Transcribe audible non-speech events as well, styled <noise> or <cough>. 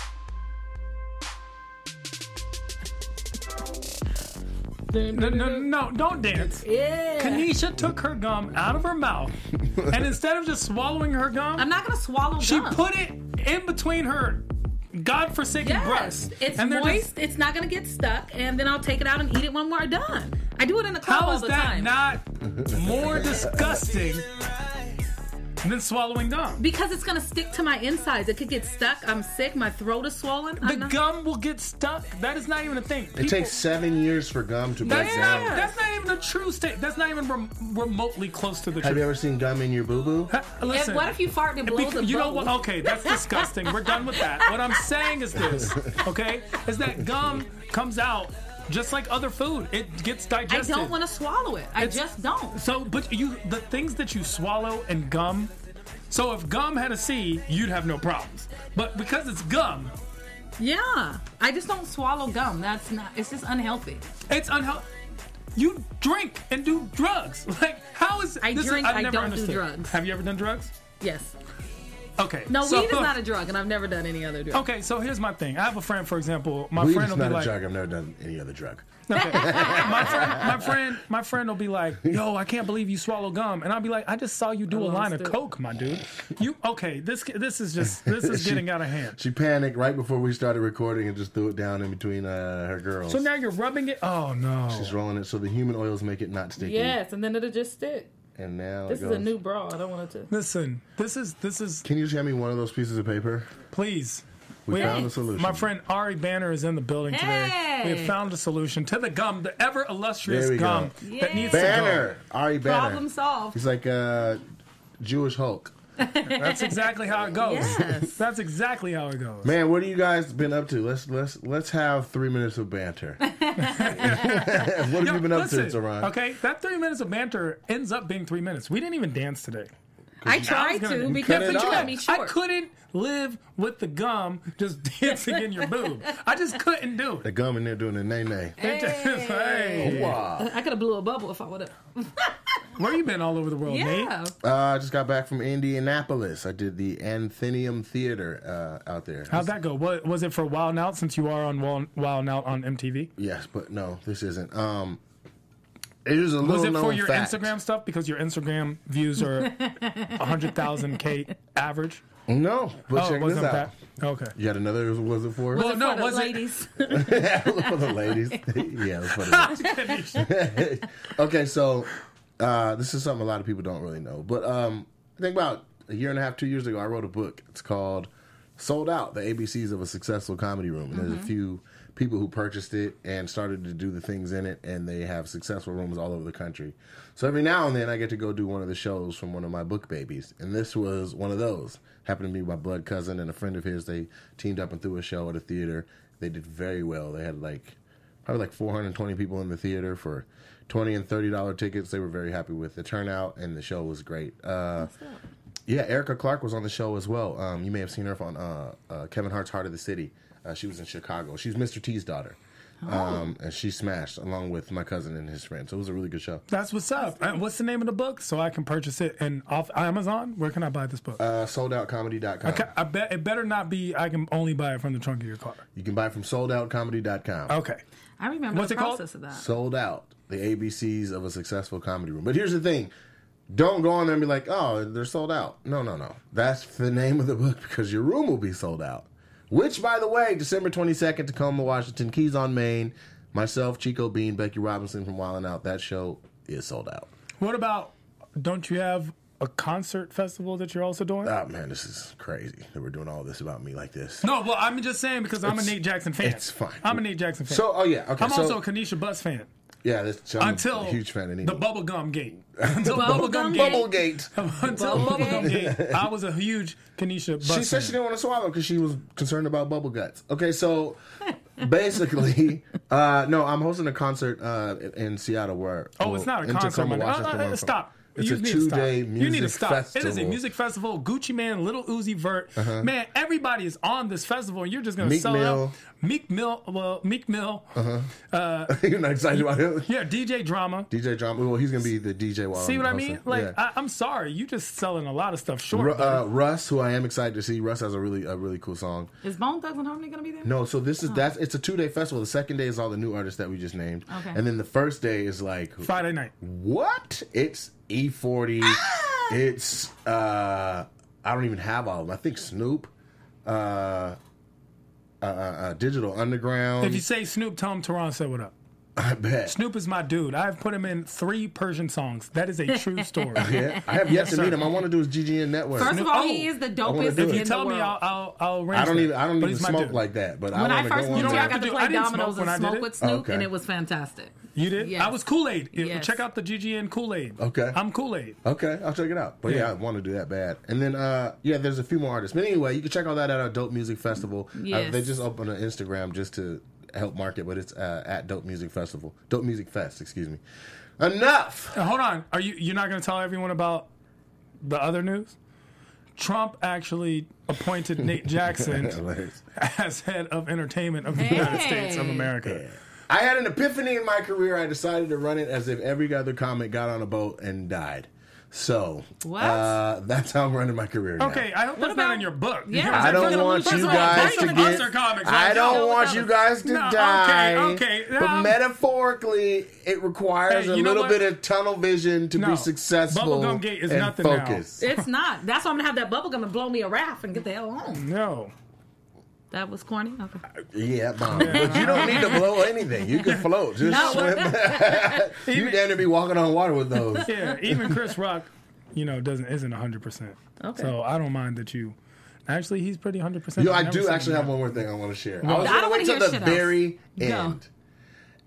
No, no, no, don't dance. Yeah. Kanisha took her gum out of her mouth, <laughs> and instead of just swallowing her gum, I'm not gonna swallow she gum. put it in between her godforsaken yes. breasts. It's and they're moist. just- It's not gonna get stuck, and then I'll take it out and eat it when we're done. I do it in the club how all is the that time. not <laughs> more disgusting than swallowing gum? because it's gonna stick to my insides. It could get stuck. I'm sick. My throat is swollen. The I'm not- gum will get stuck. That is not even a thing. It takes seven years for gum to break That's down. not, that's not even the true state. That's not even rem- remotely close to the Have you truth. ever seen gum in your boo boo? Ha- Listen, And what if you fart and it It blows bec- a you know bubble? what? Okay, that's disgusting. We're done with that. What I'm saying is this, okay? Is that gum comes out just like other food. It gets I digested. don't want to swallow it. I It's- just don't. So, but you the things that you swallow and gum. So if gum had a C, you'd have no problems. But because it's gum, Yeah, I just don't swallow gum. That's not. It's just unhealthy. it's unhealthy. You drink and do drugs. <laughs> Like how is I this is- drink, I've I never don't do understood. drugs. Have you ever done drugs? Yes. Okay. No, so- weed is <laughs> not a drug, and I've never done any other drug. Okay, so here's my thing. I have a friend, for example. My Weed friend is will not be a like, drug. I've never done any other drug. Okay. <laughs> my friend, my friend, my friend will be like, "Yo, I can't believe you swallow gum," and I'll be like, "I just saw you do a line of stupid. coke, my dude. You okay? This this is just this <laughs> is She- getting out of hand. She panicked right before we started recording and just threw it down in between uh, her girls. So now you're rubbing it. Oh no, she's rolling it so the human oils make it not sticky. Yes, and then it'll just stick. And now This it is a goes- new bra. I don't want it to. listen, this is this is Can you just hand me one of those pieces of paper? please. We We- found a solution. My friend Ari Banner is in the building today. We Hey. have found a solution to the gum, the ever illustrious There we go. gum Yay. that needs to Banner, Ari Banner. Problem solved. He's like uh, Jewish Hulk. go. That's exactly how it goes. Yes. That's exactly how it goes. Man, what have you guys been up to? Let's let's let's have three minutes of <laughs> banter. <laughs> what have Yo, you been up listen, to, Teron? Okay, that three minutes of banter ends up being three minutes. We didn't even dance today. I I was tried to gonna- You cut because it you off. cut me I short. couldn't live with the gum just <laughs> dancing in your boob. I just couldn't do The it. gum in there doing the nay nay. It just- <laughs> hey. Wow. I could have blew a bubble if I would have. Oh, Where you been all over the world, Yeah. Nate? Uh, I just got back from Indianapolis. I did the Anthenium Theater uh, out there. How'd that go? What, was it for Wild Out since you are on Wild, Wild Out on MTV? Yes, but no, this isn't. Um, it is a little Was it for known your fact. Instagram stuff because your Instagram views are 100,000K average? No, but oh, it check this wasn't out. that? Okay. You got another? Was it <laughs> for? Well, no, For the was it? <laughs> ladies. for the ladies. <laughs> yeah, that's funny. okay, so uh, this is something a lot of people don't really know, but um, I think about a year and a half, two years ago, I wrote a book. It's called "Sold Out: The ABCs of a Successful Comedy Room." And there's a few people who purchased it and started to do the things in it, and they have successful rooms all over the country. So every now and then, I get to go do one of the shows from one of my book babies, and this was one of those. Happened to be my blood cousin and a friend of his. They teamed up and threw a show at a theater. They did very well. They had like probably like 420 people in the theater for 20 and 30 dollar tickets they were very happy with the turnout and the show was great uh, yeah erica clark was on the show as well um, you may have seen her on uh, uh, kevin hart's heart of the city uh, she was in chicago she's mr t's daughter Oh. um, and she smashed along with my cousin and his friend so it was a really good show <laughs> That's what's up. Uh, What's the name of the book so I can purchase it? And off Amazon, where can I buy this book? uh, soldoutcomedy.com Ca- I bet it better not be. I can only buy it from the trunk of your car. you can buy it from soldoutcomedy.com Okay. I remember What's the it called? process of that. sold out the ABCs of a successful comedy room. But here's the thing. Don't go on there and be like, oh, they're sold out. No, no, no. That's the name of the book because your room will be sold out. Which, by the way, December 22nd, Tacoma, Washington, Keys on Maine, myself, Chico Bean, Becky Robinson from Wildin' Out. That show is sold out. What about? Don't you have a concert festival that you're also doing? Oh, man, this is crazy that we're doing all this about me like this. no. Well, I'm just saying because I'm a Nate Jackson fan. it's fine. I'm a Nate Jackson fan. So, oh, yeah. Okay. I'm so, also a Kanisha Bus fan yeah, this, I'm until a huge fan of the Nina. <laughs> Bubblegum Gate. Until Bubblegum Bubblegum Gate. Gate. Bubblegate. Until Bubblegum Gate, I was a huge Kanisha Bus She said she fan. didn't want to swallow because she was concerned about bubble guts. Okay, so basically, <laughs> uh, no, I'm hosting a concert uh, in Seattle where. Oh, it's not a concert. My, uh, uh, stop. It's you a need to two stop. day music You need to stop. festival. Uh-huh. It is a music festival. Gucci Man, Little Uzi Vert, man, everybody is on this festival, and you're just gonna Meek sell Mill. Uh-huh. out. Meek Mill, well, Meek Mill, <laughs> You're not excited about him. yeah, DJ Drama. DJ Drama. Well, he's gonna be the DJ while See I'm what I hosting. mean? Like, Yeah. I, I'm sorry, you just selling a lot of stuff short. Ru- buddy. uh, Russ, who I am excited to see. Russ has a really a really cool song. Is Bone Thugs and Harmony gonna be there? No, so this is that's it's a two day festival. The second day is all the new artists that we just named, Okay. and then the first day is like Friday night. what? It's E40. Ah! It's uh, I don't even have all of them. I think Snoop, uh, uh, uh, uh Digital Underground. If you say Snoop, tell him Teron said what up. <laughs> I bet. Snoop is my dude. I've put him in three Persian songs. That is a <laughs> true story. Yeah, I have yet to sir. meet him. I want to do his GGN network. First No. of all, Oh, he is the wanna dopest do in it. If you the tell world. me, I'll I'll, I'll arrange I don't that. even I don't But even he's my smoke dude. like that. But when I, I wanna first go moved on here, don't I have got to to do- play I didn't smoke dominoes when I and did smoke it. with Snoop, Okay. and it was <laughs> fantastic. You did? Yes. I was Kool Aid. Yes. Check out the GGN Kool Aid. Okay. I'm Kool Aid. Okay, I'll check it out. But yeah, Yeah. I want to do that bad. And then uh yeah, there's a few more artists. But anyway, you can check all that out at Dope Music Festival. Uh, Yes. they just opened an Instagram just to help market, but it's uh, at Dope Music Festival. Dope Music Fest, excuse me. <laughs> Enough. Uh, Hold on. Are you you're not going to tell everyone about the other news? Trump actually appointed <laughs> Nate Jackson as head of entertainment of the United Hey. States of America. I had an epiphany in my career. I decided to run it as if every other comic got on a boat and died. So What? Uh, that's how I'm running my career. now. Okay, I hope that's not about- in your book. Yeah. You're I like, don't First of all, want first you of all, guys both to of get. us are comics, I right? don't No, want no. you guys to No, okay, die. okay. But Um, metaphorically, it requires Hey, a you know little what? bit of tunnel vision to No. be successful. Bubblegum Gate is and nothing now. focus. It's not. That's why I'm gonna have that bubble gum and blow me a raft and get the hell on. No. That was corny. Okay. <laughs> Yeah, mom. But you don't need to blow anything. You can float. Just No, swim. you Even- damn to be walking on water with those. Yeah, even Chris Rock, you know, doesn't isn't 100%. Okay. So I don't mind that you Actually, he's pretty 100%. Yo, I've I never do seen actually him have one more thing I want to share. I Well, was I going to don't wait till wanna the hear shit else. very end. Go.